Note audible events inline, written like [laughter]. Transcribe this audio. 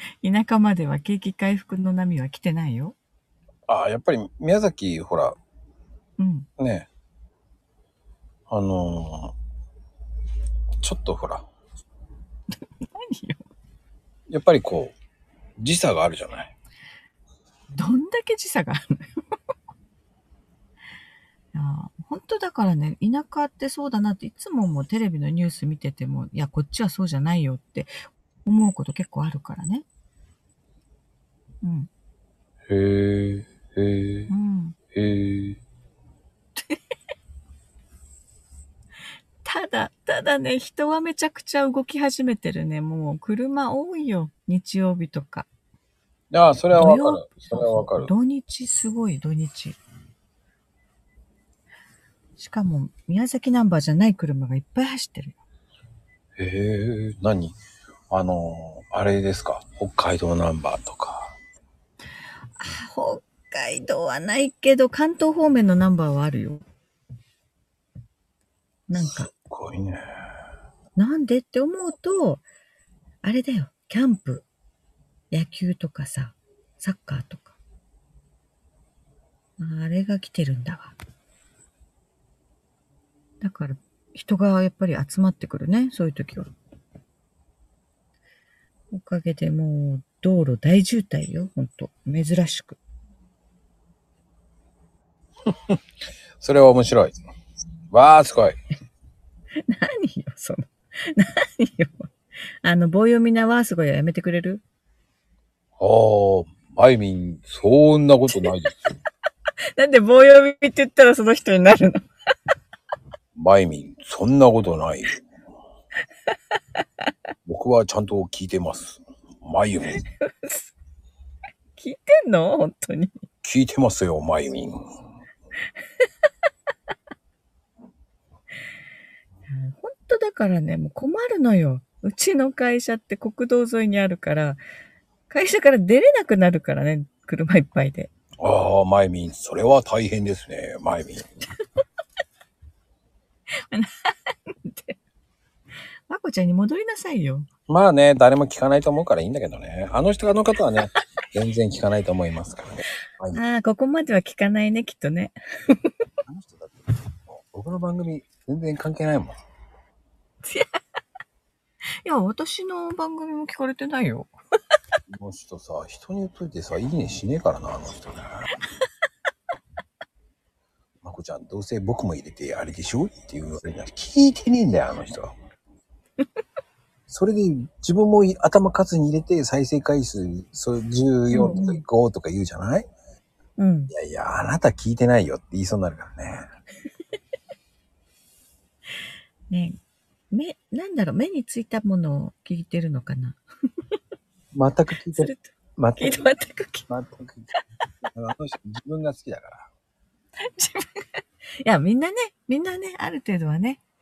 田舎までは景気回復の波は来てないよ。ああ、やっぱり宮崎、ほら、うん。ね、あのーちょっとほら、何よ。やっぱりこう、時差があるじゃない。どんだけ時差があるのよ。 [laughs] いやー本当だからね、田舎ってそうだなっていつももうテレビのニュース見てても、いや、こっちはそうじゃないよって思うこと結構あるからね。うん。へえ、へえう、ん。へえ。ただ、ただね、人はめちゃくちゃ動き始めてるね。もう車多いよ。日曜日とか。ああ、それはわ土か曜る。それはわかる。土日すごい、土日。しかも、宮崎ナンバーじゃない車がいっぱい走ってるよ。へえ、何あのーあれですか。北海道ナンバーとか。あ北海道はないけど、関東方面のナンバーはあるよ。なんか、すごいね。なんでって思うと、あれだよ、キャンプ、野球とかさ、サッカーとか。あれが来てるんだわ。だから、人がやっぱり集まってくるね、そういう時は。おかげでもう、道路大渋滞よ、ほんと。珍しく。 [laughs] それは面白い。わあ、すごい。何よ、その。何よ。あの、棒読みなワースゴややめてくれる [laughs] ああ、あいみん、そんなことないですよ。 [laughs] なんで棒読みって言ったらその人になるのまいみん、そんなことない [laughs] よ。僕はちゃんと聞いてます。まゆみん、聞いてんの本当に。聞いてますよ、まゆみん。本当だからね、もう困るのよ。うちの会社って国道沿いにあるから、会社から出れなくなるからね、車いっぱいで。ああ、まゆみん、それは大変ですね、まゆみん。まこちゃんに戻りなさいよ。まあね、誰も聞かないと思うからいいんだけどね。あの人、あの方はね、全然聞かないと思いますからね。まゆみんああ、ここまでは聞かないね、きっとね。あの人だって、もう僕の番組、全然関係ないもん。いや、私の番組も聞かれてないよ。あの人 [laughs] さ、人に言っといてさ、いいねしねえからな、あの人ね。ちゃん、どうせ僕も入れてあれでしょっていうわけじゃない聞いてねえんだよ、あの [laughs] 人は。それで自分も頭数に入れて再生回数、それ14とか5とか言うじゃない、うんい。やいや、あなた聞いてないよって言いそうになるからね。ね目、なんだろう、目についたものを聞いてるのかな。全く聞いそてない。全れと、聞いくて。全く聞い全く聞いてない。あの人、自分が好きだから。いや、みんなね、みんなね、ある程度はね、